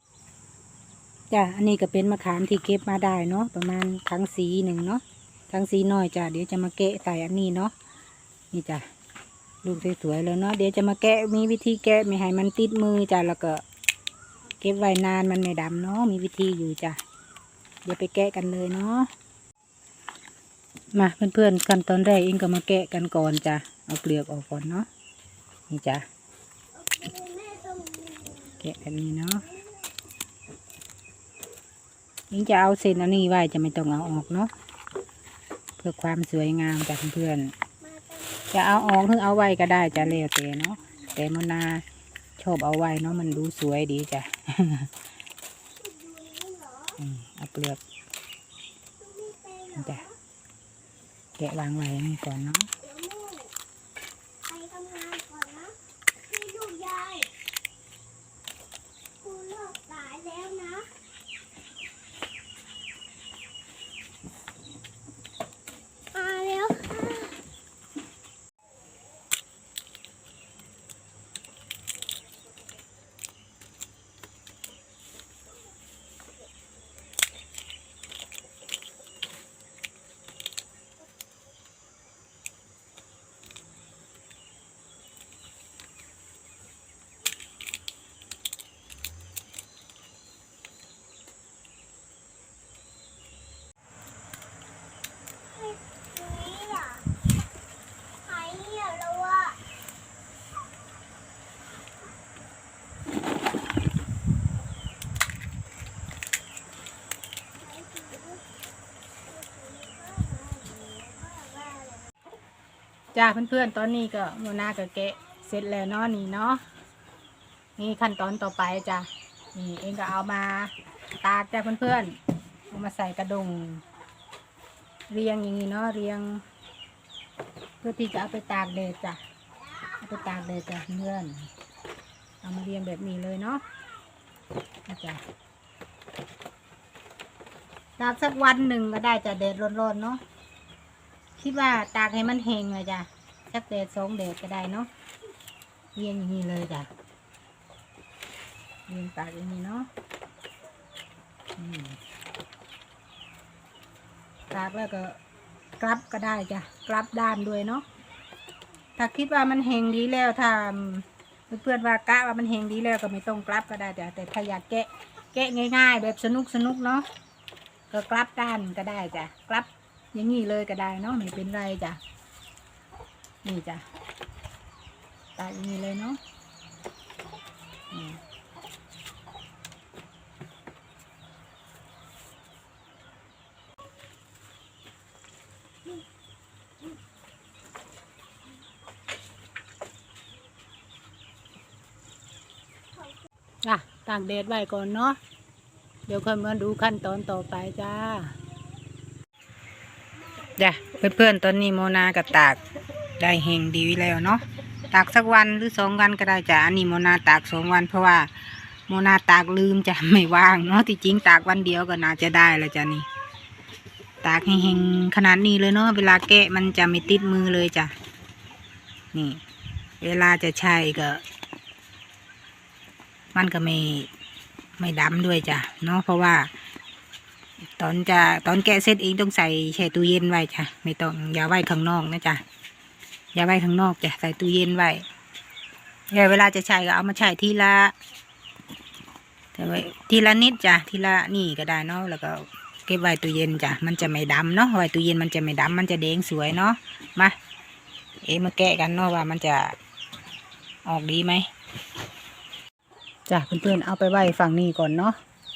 จ้ะอันนี้ก็เป็นมะขามที่เก็บมาได้เนาะประมาณทั้งสีหนึ่งเนาะทั้งสีน้อยจ้ะเดี๋ยวจะมาแกะใส่อันนี้เนาะนี่จ้ะลูกสวยๆเลยเนาะเดี๋ยวจะมาแกะมีวิธีแกะไม่ให้มันติดมือจ้ะแล้วก็เก็บไว้นานมันไม่ดำเนาะมีวิธีอยู่จ้ะเดี๋ยวไปแกะกันเลยเนาะมาเพื่อนๆกันตอนแรกเองก็มาแกะกันก่อนจ้ะเอาเปลือกออกก่อนเนาะนี่จ้ะแกะแบบนี้เนาะ ยิ่งจะเอาเส้นอันนี้ไว้จะไม่ต้องเอาออกเนาะเพื่อความสวยงามจากเพื่อนจะเอาออกหรือเอาไว้ก็ได้จะแล้วแต่เนาะแต่มนาชอบเอาไว้เนาะมันดูสวยดีจ้ะเอาเปลือกจ้ะแกะวางไว้นี่ก่อนเนาะ ไปทำงานก่อนนะพี่ลูกยายกูเลิกสายแล้วนะมาแล้วค่ะ นี่อะหายเหี่ยวแล้วอะ จ้าเพื่อนๆ ตอนนี้ก็โมนาก็แกะเสร็จแล้วเนาะนี่เนาะนี่ขั้นตอนต่อไปจ้ะนี่เองก็เอามาตากจ้ะเพื่อนๆเอามาใส่กระดงเรียงอย่างนี้เนาะเรียง เพื่อที่จะเอาไปตากแดดจ้ะเอาไปตากแดดจ้ะเพื่อนเอามาเรียงแบบนี้เลยเนาะจ้ะตากสักวันหนึ่งก็ได้จ้ะแดดร้อนๆเนาะ คิดว่าตากให้มันแห้งเลยจ้ะสักแดดสองแดดก็ได้เนาะเรียงอย่างนี้เลยจ้ะเรียงตากอย่างนี้เนาะตากแล้วก็กลับก็ได้จ้ะกลับด้านด้วยเนาะถ้าคิดว่ามันแห้งดีแล้วถ้าเพื่อนว่ากะว่ามันแห้งดีแล้วก็ไม่ต้องกลับก็ได้จ้ะแต่ถ้าอยากแกะแกะง่าย ๆ แบบสนุกสนุกเนาะก็กลับด้านก็ได้จ้ะกลับ อย่างนี้เลยก็ได้เนาะไม่เป็นไรจ้ะนี่จ้ะตากอย่างนี้เลยเนาะอืมจ้ะตากแดดไว้ก่อนเนาะเดี๋ยวค่อยมาดูขั้นตอนต่อไปจ้า จ้ะเพื่อนๆตอนนี้โมนากับตากได้แห้งดีแล้วเนาะตากสักวันหรือสองวันก็ได้จ้ะอันนี้โมนาตากสองวันเพราะว่าโมนาตากลืมจะไม่ว่างเนาะที่จริงตากวันเดียวก็น่าจะได้แล้วจ้ะนี่ ตากแห้งๆขนาดนี้เลยเนาะเวลาแกะมันจะไม่ติดมือเลยจ้ะนี่ เวลาจะใช้ก็ มันก็ไม่ไม่ดำด้วยจ้ะเนาะเพราะว่า ตอนจะตอนแกะเสร็จเองต้องใส่แช่ตู้เย็นไว้จ้ะไม่ต้องอย่าไว้ข้างนอกนะจ๊ะอย่าไว้ข้างนอกจ้ะใส่ตู้เย็นไว้แล้วเวลาจะใช้ก็เอามาใช้ทีละแต่ไว้ทีละนิดจ้ะทีละนี่ก็ได้เนาะแล้วก็เก็บไว้ตู้เย็นจ้ะมันจะไม่ดำเนาะไว้ตู้เย็นมันจะไม่ดำมันจะแดงสวยเนาะมาเอะมาแกะกันเนาะว่ามันจะออกดีไหมจ้ะเพื่อนๆเอาไปไว้ฝั่งนี้ก่อนเนาะ